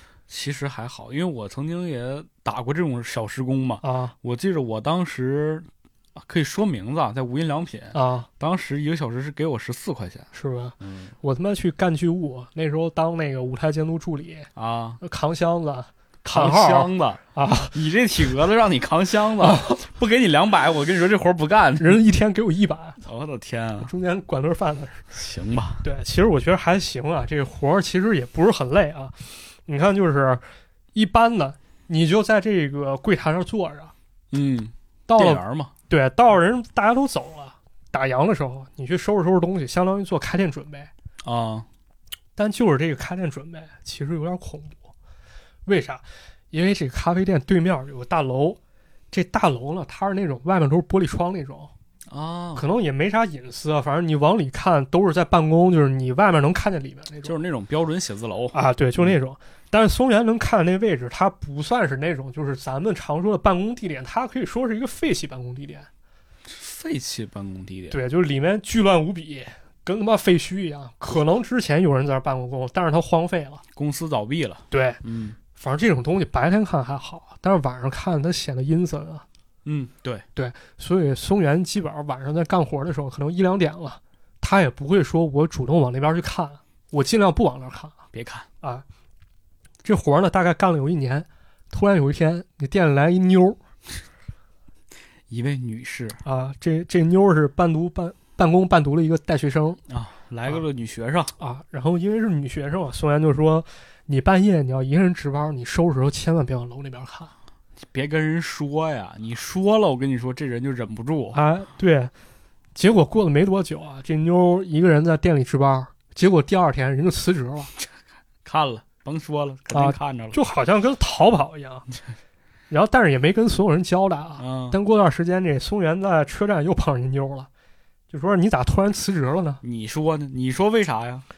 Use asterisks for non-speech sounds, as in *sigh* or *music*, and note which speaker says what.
Speaker 1: 其实还好，因为我曾经也打过这种小时工嘛。
Speaker 2: 啊
Speaker 1: 我记着我当时啊可以说名字啊，在无印良品，
Speaker 2: 啊，
Speaker 1: 当时一个小时是给我十四块钱。
Speaker 2: 是吧？
Speaker 1: 嗯
Speaker 2: 我他妈去干剧务，那时候当那个舞台监督助理，
Speaker 1: 啊，
Speaker 2: 扛箱子、
Speaker 1: 扛
Speaker 2: 号
Speaker 1: 箱子
Speaker 2: 啊，
Speaker 1: 你这体格子让你扛箱子，不给你两百，我跟你说这活儿
Speaker 2: *laughs*
Speaker 1: 不干。
Speaker 2: 人一天给我一百，
Speaker 1: 我的天
Speaker 2: *laughs*
Speaker 1: 啊！
Speaker 2: 中间管顿饭的
Speaker 1: 行吧，
Speaker 2: 对，其实我觉得还行啊，这个活儿其实也不是很累啊。你看，就是一般的，你就在这个柜台上坐着，
Speaker 1: 嗯，
Speaker 2: 到
Speaker 1: 店
Speaker 2: 了
Speaker 1: 员嘛，
Speaker 2: 对，到了人大家都走了，打烊的时候，你去收拾收拾东西，相当于做开店准备。
Speaker 1: 啊，
Speaker 2: 但就是这个开店准备，其实有点恐怖。为啥？因为这个咖啡店对面有个大楼，这大楼呢，它是那种外面都是玻璃窗那种，
Speaker 1: 啊，
Speaker 2: 可能也没啥隐私啊，反正你往里看都是在办公，就是你外面能看见里面那种。
Speaker 1: 就是那种标准写字楼
Speaker 2: 啊，对，就那种。但是松原能看的那位置，它不算是那种就是咱们常说的办公地点，它可以说是一个废弃办公地点。
Speaker 1: 废弃办公地点。
Speaker 2: 对，就是里面巨乱无比，跟他妈废墟一样。可能之前有人在这儿办过工，但是它荒废了。
Speaker 1: 公司倒闭了。
Speaker 2: 对，
Speaker 1: 嗯
Speaker 2: 反正这种东西白天看还好，啊但是晚上看它显得阴森啊。
Speaker 1: 嗯，对，
Speaker 2: 所以松原基本上晚上在干活的时候，可能一两点了，他也不会说我主动往那边去看，我尽量不往那儿看。
Speaker 1: 别看
Speaker 2: 啊，这活儿呢大概干了有一年，突然有一天，你店里来一妞儿
Speaker 1: 一位女士
Speaker 2: 啊，这这妞儿是半读半半工半读的一个带学生
Speaker 1: 啊，来个了女学生
Speaker 2: 啊，然后因为是女学生啊，宋岩就说，你半夜你要一个人值班，你收拾的时候千万别往楼那边看，
Speaker 1: 别跟人说呀，你说了，我跟你说，这人就忍不住。
Speaker 2: 啊，对，结果过了没多久啊，这妞儿一个人在店里值班，结果第二天人就辞职了，
Speaker 1: 看了，甭说
Speaker 2: 啊
Speaker 1: 了，肯定看着了。
Speaker 2: 就好像跟逃跑一样，然后但是也没跟所有人交代啊，
Speaker 1: 嗯，
Speaker 2: 但过段时间，这松原在车站又碰上这妞儿了，就说你咋突然辞职了呢？
Speaker 1: 你说呢？你说为啥呀？